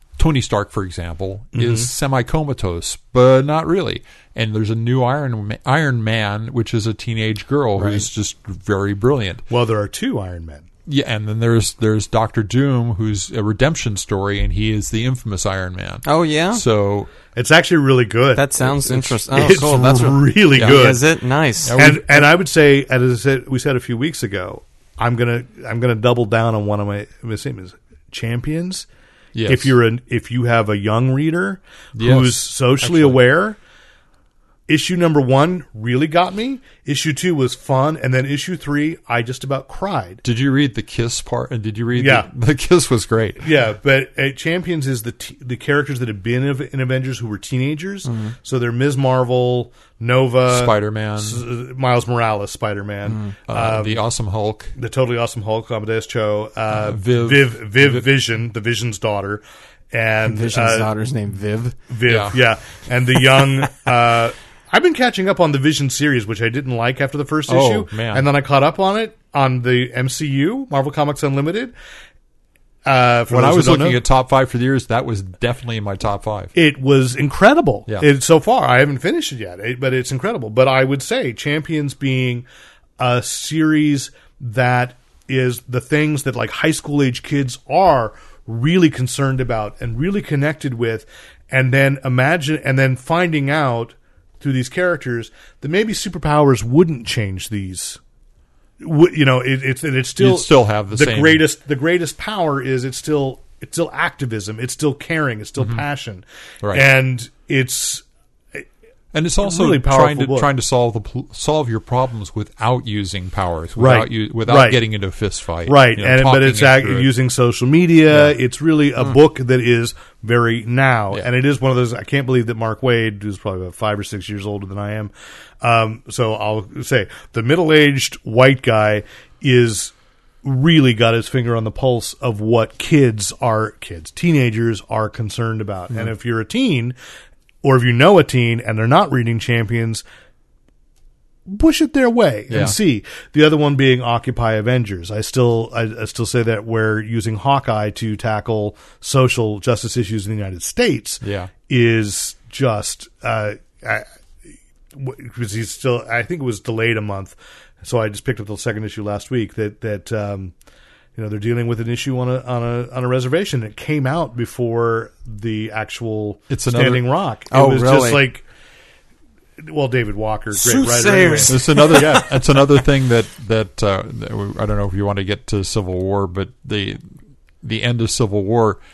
Tony Stark, for example, Mm-hmm. is semi comatose, but not really. And there's a new Iron Ma- Iron Man, which is a teenage girl who's just very brilliant. Well, there are two Iron Men. Yeah, and then there's there's Doctor Doom, who's a redemption story, and he is the infamous Iron Man. Oh yeah, So It's actually really good. that sounds interesting. Oh, it's cool. That's what- really Yeah. good. is it nice? and and I would say, as I said, we said a few weeks ago, I'm gonna I'm gonna double down on one of my, my statements. Champions. Yes. If you're an if you have a young reader Yes, who's socially aware, issue number one really got me. Issue two was fun, and then issue three, I just about cried. did you read the kiss part? And did you read? Yeah. the, the kiss was great. Yeah, but uh, Champions is the t- the characters that have been of- in Avengers who were teenagers. So they're Ms. Marvel, Nova, Mm-hmm. Spider-Man. S- uh, Miles Morales, Spider Man, Uh, the Awesome Hulk. the totally awesome Hulk, Amadeus Cho, uh, Viv. Viv, Viv, Vision, the Vision's daughter, and Vision's uh, daughter's named Viv. Viv, Yeah. yeah. and the young. uh, I've been catching up on the Vision series, which I didn't like after the first Oh, issue, man. and then I caught up on it on the MCU, Marvel Comics Unlimited. Uh, for when I those who was don't looking know, at top five for the years, that was definitely in my top five. it was incredible. Yeah. It, so far, I haven't finished it yet, it- but it's incredible. But I would say Champions being a series that is the things that like high school age kids are really concerned about and really connected with, and then imagine and then finding out through these characters that maybe superpowers wouldn't change these. Wo- You know, it, it's and it's still You'd still have the same- greatest greatest- the greatest power is it's still it's still activism, it's still caring, it's still passion, Right. and it's And it's also really powerful trying to book. trying to solve the pl- solve your problems without using powers, without Right. you, without Right. getting into a fist fight, right. you know, and but talking it's it ac- through it. using social media. It's really a book that is very now, Hmm. Yeah. and it is one of those. I can't believe that Mark Wade, who's probably about five or six years older than I am, um, so I'll say the middle aged white guy is really got his finger on the pulse of what kids are kids teenagers are concerned about Hmm. and if you're a teen or if you know a teen and they're not reading champions push it their way Yeah. and see the other one being occupy avengers i still I, I still say that we're using hawkeye to tackle social justice issues in the united states Yeah. is just uh I, because he's still I think it was delayed a month, so I just picked up the second issue last week that that um, you know they're dealing with an issue on a on a on a reservation. It came out before the actual It's another- Standing Rock. It Oh, was really? just like well, David Walker, great writer. Anyway. Soothsayers. It's another yeah. It's another thing that that, uh, that we- I don't know if you want to get to Civil War, but the the end of Civil War